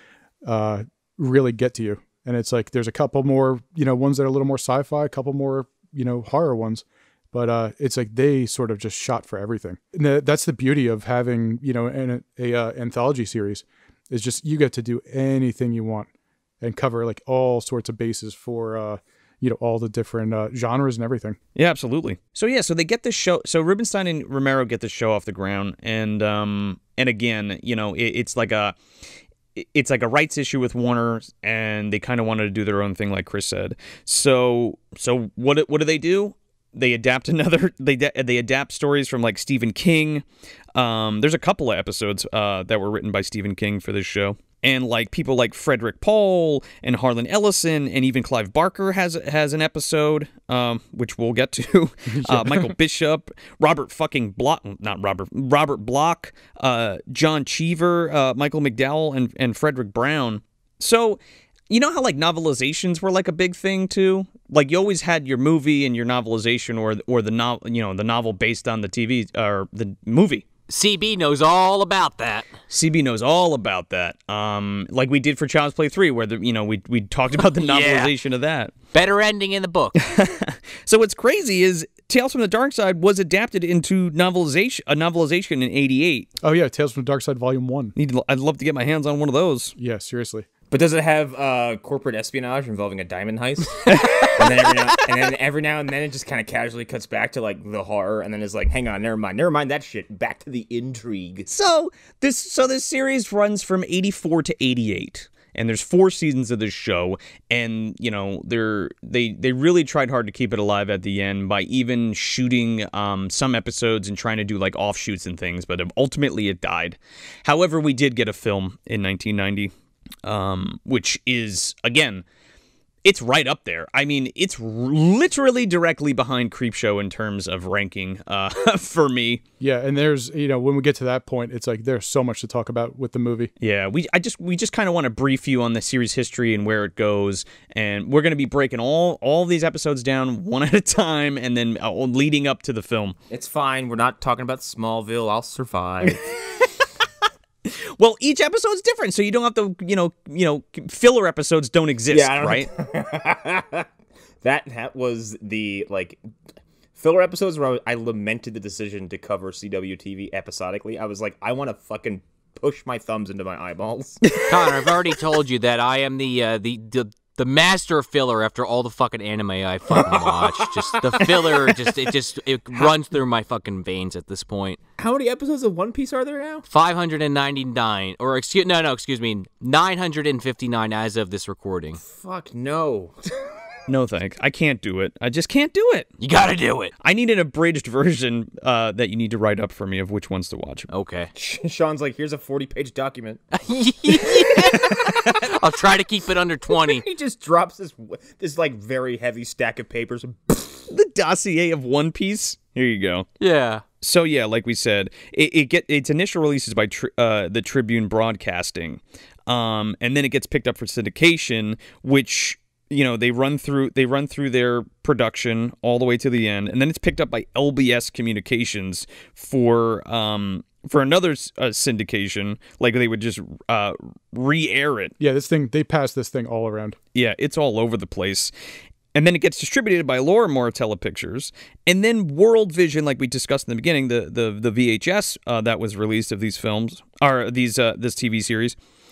uh, really get to you. And it's like there's a couple more you know ones that are a little more sci-fi, a couple more you know horror ones, but uh, it's like they sort of just shot for everything. And the, that's the beauty of having you know an a, uh, anthology series is just you get to do anything you want and cover like all sorts of bases for uh, you know all the different uh, genres and everything. Yeah, absolutely. So yeah, so they get this show. So Rubinstein and Romero get this show off the ground, and um, and again, you know, it, it's like a, it's like a rights issue with Warner, and they kind of wanted to do their own thing, like Chris said. So so what what do they do? They adapt another. They they adapt stories from like Stephen King. Um, there's a couple of episodes uh, that were written by Stephen King for this show and like people like Frederik Pohl and Harlan Ellison and even Clive Barker has has an episode, um, which we'll get to. uh, Michael Bishop, Robert fucking Bloch, not Robert, Robert Bloch, uh, John Cheever, uh, Michael McDowell, and and Fredric Brown. So. You know how like novelizations were like a big thing too. Like you always had your movie and your novelization, or or the novel, you know, the novel based on the TV or the movie. CB knows all about that. CB knows all about that. Um, like we did for Child's Play 3, where the you know we we talked about the Yeah. novelization of that. Better ending in the book. So what's crazy is Tales from the Dark Side was adapted into novelization a novelization in '88. Oh yeah, Tales from the Dark Side Volume One. Need I'd love to get my hands on one of those. Yeah, seriously. But does it have uh, corporate espionage involving a diamond heist? and then every now and then every now and then it just kind of casually cuts back to like the horror, and then it's like, hang on, never mind, never mind that shit. Back to the intrigue. So this so this series runs from 84 to 88 and there's four seasons of this show and you know they're they they really tried hard to keep it alive at the end by even shooting um, some episodes and trying to do like offshoots and things but ultimately it died however we did get a film in 1990 um, which is again it's right up there. I mean, it's r- literally directly behind Creepshow in terms of ranking uh, for me. Yeah, and there's you know when we get to that point, it's like there's so much to talk about with the movie. Yeah, we I just we just kind of want to brief you on the series history and where it goes, and we're going to be breaking all all these episodes down one at a time, and then uh, leading up to the film. It's fine. We're not talking about Smallville. I'll survive. Well, each episode's different, so you don't have to you know you know filler episodes don't exist, Yeah, don't- right? that that was the like filler episodes where I, was- I lamented the decision to cover CW TV episodically. I was like, I want to fucking push my thumbs into my eyeballs. Connor, I've already told you that I am the uh, the, the the master filler after all the fucking anime I fucking watch. just the filler, just it just it runs through my fucking veins at this point. How many episodes of One Piece are there now? Five hundred and ninety nine, or excuse no no excuse me, nine hundred and fifty nine as of this recording. Fuck no. No thanks. I can't do it. I just can't do it. You gotta do it. I need an abridged version uh, that you need to write up for me of which ones to watch. Okay. Sean's like, here's a 40 page document. I'll try to keep it under twenty. he just drops this this like very heavy stack of papers. The dossier of One Piece. Here you go. Yeah. So yeah, like we said, it, it get its initial releases by tri- uh, the Tribune Broadcasting, um, and then it gets picked up for syndication, which you know they run through they run through their production all the way to the end, and then it's picked up by LBS Communications for um, for another uh, syndication. Like they would just uh, re-air it Yeah, this thing they pass this thing all around. yeah, it's all over the place. And then it gets distributed by Lorimar-Telepictures, and then World Vision, like we discussed in the beginning, the the the VHS uh, that was released of these films or these uh, this TV series,